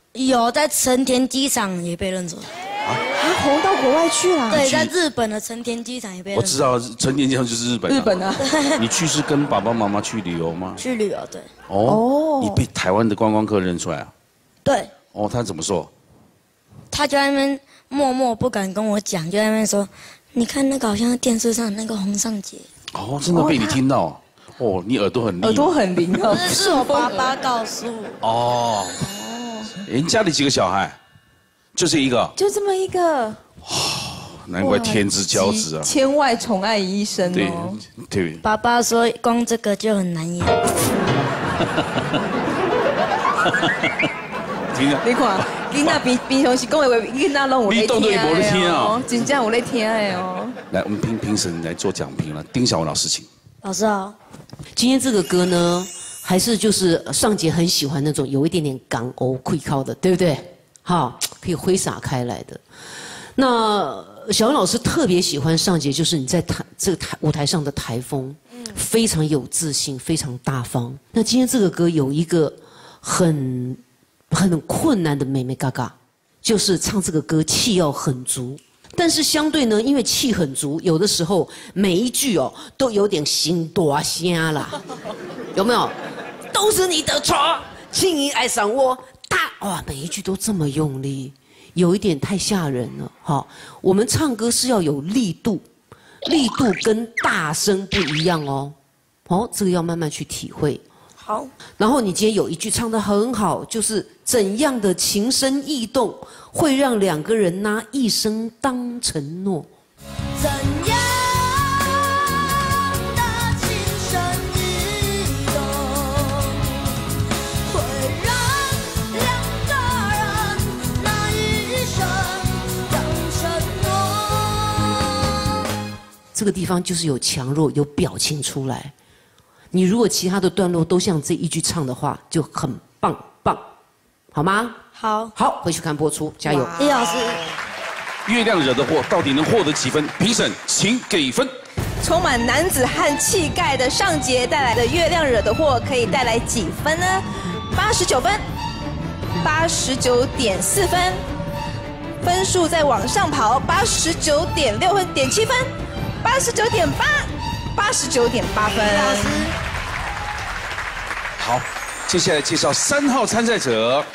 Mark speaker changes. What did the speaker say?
Speaker 1: 有在成田机场也被认出来，
Speaker 2: 他红到国外去了。
Speaker 1: 对，在日本的成田机场也被。
Speaker 3: 我知道成田机场就是日本。
Speaker 2: 日本啊。
Speaker 3: 你去是跟爸爸妈妈去旅游吗？
Speaker 1: 去旅游，对
Speaker 3: 哦，你被台湾的观光客认出来啊？
Speaker 1: 对，
Speaker 3: 哦，他怎么说？
Speaker 1: 他就在那边默默不敢跟我讲，就在那边说：“你看那个好像电视上那个洪尚杰。
Speaker 3: 哦，真的被你听到。哦，你耳朵很灵。
Speaker 2: 耳朵很灵”哦。
Speaker 1: 这是我爸爸告诉我。
Speaker 3: 哦。哦人家里几个小孩？就是一个。
Speaker 2: 就这么一个。
Speaker 3: 难怪天之骄子啊！
Speaker 2: 千外宠爱一生
Speaker 3: 对
Speaker 2: 哦。
Speaker 3: 对。
Speaker 1: 爸爸说光这个就很难养。
Speaker 3: 听着。
Speaker 2: 你看，囡仔平平常时讲的话，囡仔拢有在听的哦。真正有在听的哦。
Speaker 3: 来，我们评评审来做讲评了。丁小文老师，请。
Speaker 1: 老师啊。
Speaker 4: 今天这个歌呢，还是就是尚杰很喜欢那种有一点点港欧溃靠的，对不对？好，可以挥洒开来的。那小文老师特别喜欢尚杰，就是你在台这个台舞台上的台风，非常有自信，非常大方。那今天这个歌有一个很很困难的妹妹嘎嘎，就是唱这个歌气要很足。但是相对呢，因为气很足，有的时候每一句哦都有点心多虾啦，有没有？都是你的错，轻易爱上我，大哇，每一句都这么用力，有一点太吓人了。哈，我们唱歌是要有力度，力度跟大声不一样哦。哦，这个要慢慢去体会。
Speaker 1: 好。
Speaker 4: 然后你今天有一句唱得很好，就是怎样的情深意动，会让两个人拿一生当承诺。
Speaker 5: 怎样的情深意动，会让两个人拿一生当承诺？
Speaker 4: 这个地方就是有强弱，有表情出来。你如果其他的段落都像这一句唱的话，就很棒棒，好吗？
Speaker 1: 好，
Speaker 4: 好，回去看播出，加油！
Speaker 1: 李老师，
Speaker 3: 月亮惹的祸到底能获得几分？评审请给分。
Speaker 2: 充满男子汉气概的尚杰带来的《月亮惹的祸》可以带来几分呢？八十九分，八十九点四分，分数在往上跑，八十九点六分，点七分，八十九点八，八十九点八分。老师，
Speaker 3: 好，接下来介绍三号参赛者。